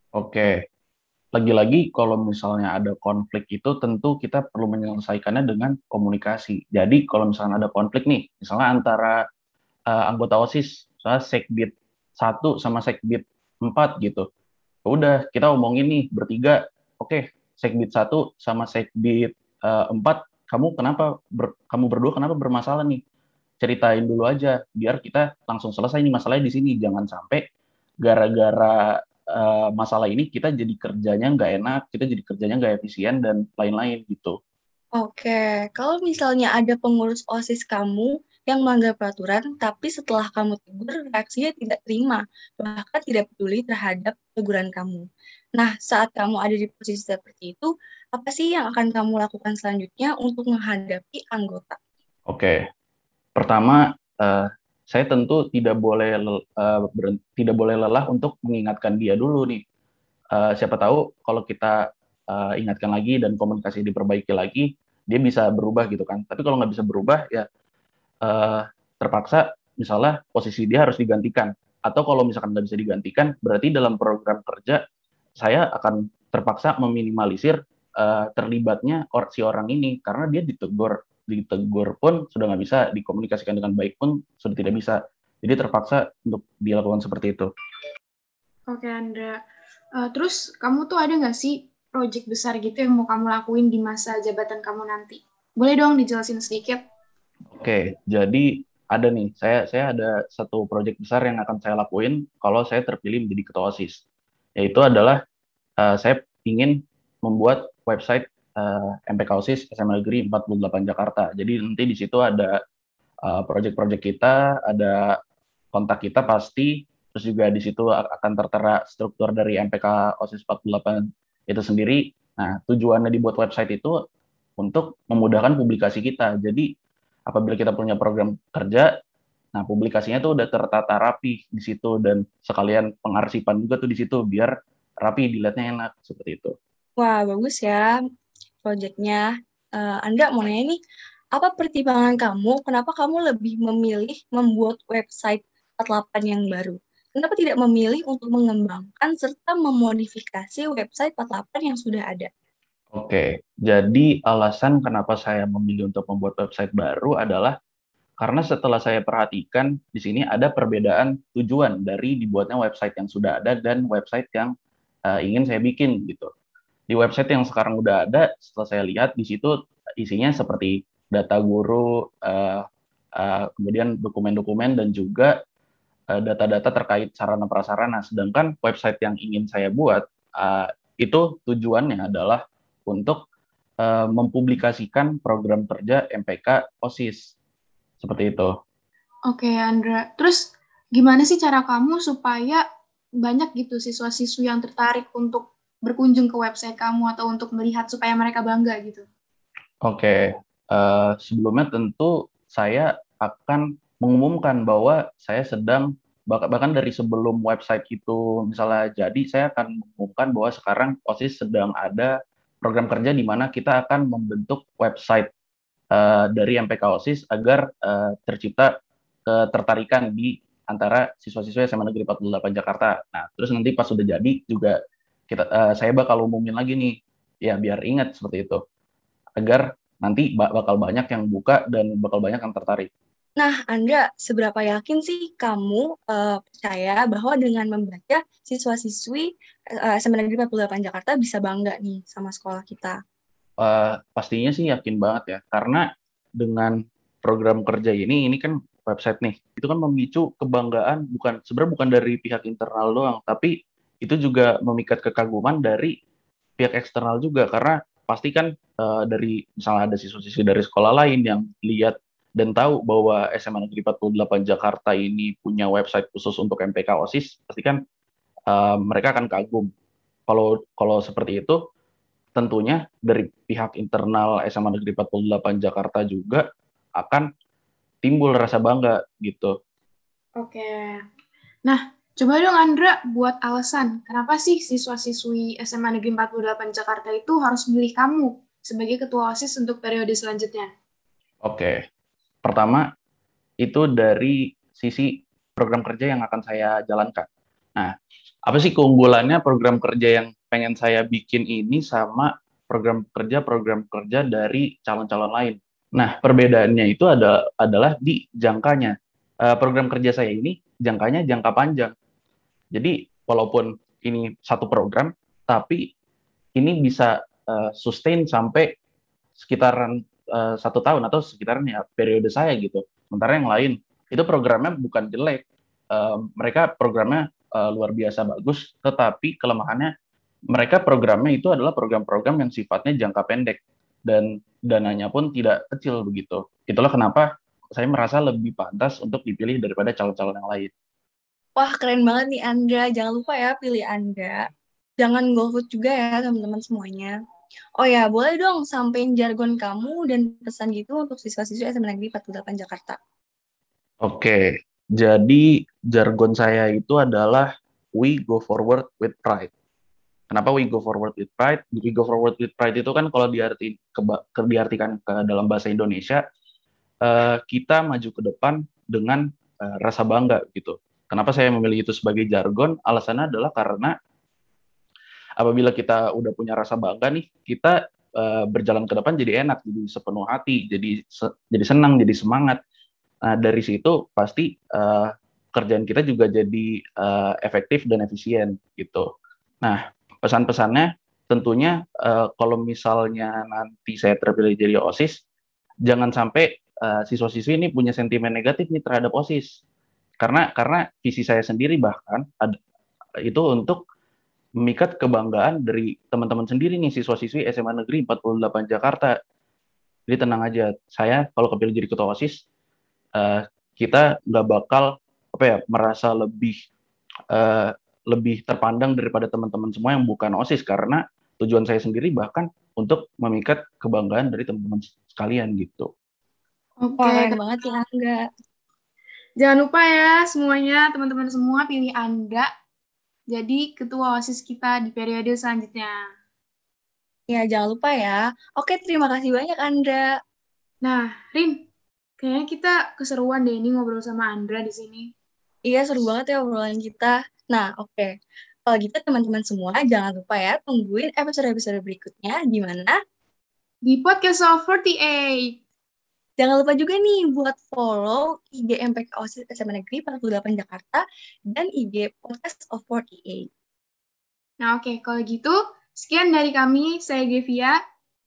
Oke. Lagi-lagi kalau misalnya ada konflik itu tentu kita perlu menyelesaikannya dengan komunikasi. Jadi kalau misalnya ada konflik nih, misalnya antara uh, anggota OSIS, misalnya Sekbid 1 sama Sekbid 4 gitu. Ya udah, kita omongin nih bertiga, oke, okay, Sekbid 1 sama Sekbid uh, 4, kamu kenapa ber, kamu berdua kenapa bermasalah nih? Ceritain dulu aja biar kita langsung selesai nih masalahnya di sini. Jangan sampai gara-gara uh, masalah ini kita jadi kerjanya nggak enak, kita jadi kerjanya nggak efisien dan lain-lain gitu. Oke, kalau misalnya ada pengurus OSIS kamu yang melanggar peraturan, tapi setelah kamu tegur, reaksinya tidak terima, bahkan tidak peduli terhadap teguran kamu. Nah, saat kamu ada di posisi seperti itu, apa sih yang akan kamu lakukan selanjutnya untuk menghadapi anggota? Oke, pertama, uh, saya tentu tidak boleh uh, tidak boleh lelah untuk mengingatkan dia dulu nih. Uh, siapa tahu kalau kita uh, ingatkan lagi dan komunikasi diperbaiki lagi, dia bisa berubah gitu kan. Tapi kalau nggak bisa berubah ya uh, terpaksa misalnya posisi dia harus digantikan. Atau kalau misalkan nggak bisa digantikan, berarti dalam program kerja saya akan terpaksa meminimalisir uh, terlibatnya si orang ini karena dia ditegur ditegur pun sudah nggak bisa, dikomunikasikan dengan baik pun sudah tidak bisa. Jadi terpaksa untuk dilakukan seperti itu. Oke Andra, uh, terus kamu tuh ada nggak sih project besar gitu yang mau kamu lakuin di masa jabatan kamu nanti? Boleh dong dijelasin sedikit? Oke, jadi ada nih, saya saya ada satu project besar yang akan saya lakuin kalau saya terpilih menjadi ketua OSIS. Yaitu adalah uh, saya ingin membuat website uh, eh, MPK OSIS SMA Negeri 48 Jakarta. Jadi nanti di situ ada uh, project-project kita, ada kontak kita pasti, terus juga di situ akan tertera struktur dari MPK OSIS 48 itu sendiri. Nah, tujuannya dibuat website itu untuk memudahkan publikasi kita. Jadi apabila kita punya program kerja, nah publikasinya tuh udah tertata rapi di situ dan sekalian pengarsipan juga tuh di situ biar rapi dilihatnya enak seperti itu. Wah, bagus ya proyeknya. Uh, Anda mau nanya nih, apa pertimbangan kamu, kenapa kamu lebih memilih membuat website 48 yang baru? Kenapa tidak memilih untuk mengembangkan serta memodifikasi website 48 yang sudah ada? Oke, jadi alasan kenapa saya memilih untuk membuat website baru adalah karena setelah saya perhatikan di sini ada perbedaan tujuan dari dibuatnya website yang sudah ada dan website yang uh, ingin saya bikin gitu di website yang sekarang udah ada setelah saya lihat di situ isinya seperti data guru uh, uh, kemudian dokumen-dokumen dan juga uh, data-data terkait sarana prasarana. Sedangkan website yang ingin saya buat uh, itu tujuannya adalah untuk uh, mempublikasikan program kerja MPK OSIS. Seperti itu. Oke, Andra. Terus gimana sih cara kamu supaya banyak gitu siswa-siswi yang tertarik untuk berkunjung ke website kamu atau untuk melihat supaya mereka bangga gitu? Oke, uh, sebelumnya tentu saya akan mengumumkan bahwa saya sedang bahkan dari sebelum website itu misalnya jadi saya akan mengumumkan bahwa sekarang OSIS sedang ada program kerja di mana kita akan membentuk website uh, dari MPK OSIS agar uh, tercipta ketertarikan di antara siswa-siswa SMA Negeri 48 Jakarta. Nah, terus nanti pas sudah jadi juga kita uh, saya bakal umumin lagi nih ya biar ingat seperti itu agar nanti bakal banyak yang buka dan bakal banyak yang tertarik. Nah, Anda seberapa yakin sih kamu uh, percaya bahwa dengan membaca siswa-siswi uh, SMA Negeri 48 Jakarta bisa bangga nih sama sekolah kita? Uh, pastinya sih yakin banget ya, karena dengan program kerja ini, ini kan website nih, itu kan memicu kebanggaan bukan sebenarnya bukan dari pihak internal doang, tapi itu juga memikat kekaguman dari pihak eksternal juga karena pasti kan uh, dari misalnya ada siswa-siswi dari sekolah lain yang lihat dan tahu bahwa SMA Negeri 48 Jakarta ini punya website khusus untuk MPK OSIS, pasti kan uh, mereka akan kagum. Kalau kalau seperti itu, tentunya dari pihak internal SMA Negeri 48 Jakarta juga akan timbul rasa bangga gitu. Oke. Nah, Coba dong Andra buat alasan kenapa sih siswa-siswi SMA Negeri 48 Jakarta itu harus memilih kamu sebagai ketua OSIS untuk periode selanjutnya? Oke. Pertama, itu dari sisi program kerja yang akan saya jalankan. Nah, apa sih keunggulannya program kerja yang pengen saya bikin ini sama program kerja-program kerja dari calon-calon lain? Nah, perbedaannya itu ada, adalah di jangkanya. Uh, program kerja saya ini jangkanya jangka panjang. Jadi walaupun ini satu program, tapi ini bisa uh, sustain sampai sekitaran uh, satu tahun atau sekitaran ya periode saya gitu. Sementara yang lain itu programnya bukan jelek, uh, mereka programnya uh, luar biasa bagus, tetapi kelemahannya mereka programnya itu adalah program-program yang sifatnya jangka pendek dan dananya pun tidak kecil begitu. Itulah kenapa saya merasa lebih pantas untuk dipilih daripada calon-calon yang lain. Wah, keren banget nih Andra. Jangan lupa ya pilih Andra. Jangan golput juga ya teman-teman semuanya. Oh ya, boleh dong sampein jargon kamu dan pesan gitu untuk siswa-siswi SMA Negeri 48 Jakarta. Oke, jadi jargon saya itu adalah we go forward with pride. Kenapa we go forward with pride? We go forward with pride itu kan kalau diarti, ke, diartikan ke dalam bahasa Indonesia, uh, kita maju ke depan dengan uh, rasa bangga gitu. Kenapa saya memilih itu sebagai jargon? Alasannya adalah karena apabila kita udah punya rasa bangga nih, kita uh, berjalan ke depan jadi enak, jadi sepenuh hati, jadi se jadi senang, jadi semangat. Nah dari situ pasti uh, kerjaan kita juga jadi uh, efektif dan efisien gitu. Nah pesan-pesannya tentunya uh, kalau misalnya nanti saya terpilih jadi osis, jangan sampai siswa-siswi ini punya sentimen negatif nih terhadap osis karena karena visi saya sendiri bahkan ada, itu untuk memikat kebanggaan dari teman-teman sendiri nih siswa-siswi SMA Negeri 48 Jakarta. Jadi tenang aja, saya kalau kepilih jadi ketua OSIS, uh, kita nggak bakal apa ya merasa lebih uh, lebih terpandang daripada teman-teman semua yang bukan OSIS karena tujuan saya sendiri bahkan untuk memikat kebanggaan dari teman-teman sekalian gitu. Oke, okay. banget ya Angga. Jangan lupa ya semuanya, teman-teman semua pilih Anda jadi ketua OSIS kita di periode selanjutnya. Ya, jangan lupa ya. Oke, terima kasih banyak Andra. Nah, Rin, kayaknya kita keseruan deh ini ngobrol sama Andra di sini. Iya, seru banget ya obrolan kita. Nah, oke. Kalau gitu teman-teman semua, jangan lupa ya tungguin episode-episode berikutnya di mana? Di Podcast of 48. Jangan lupa juga nih buat follow IG MPK OSIS SMA Negeri 48 Jakarta dan IG Podcast of 48. Nah oke, okay. kalau gitu sekian dari kami. Saya Gevia.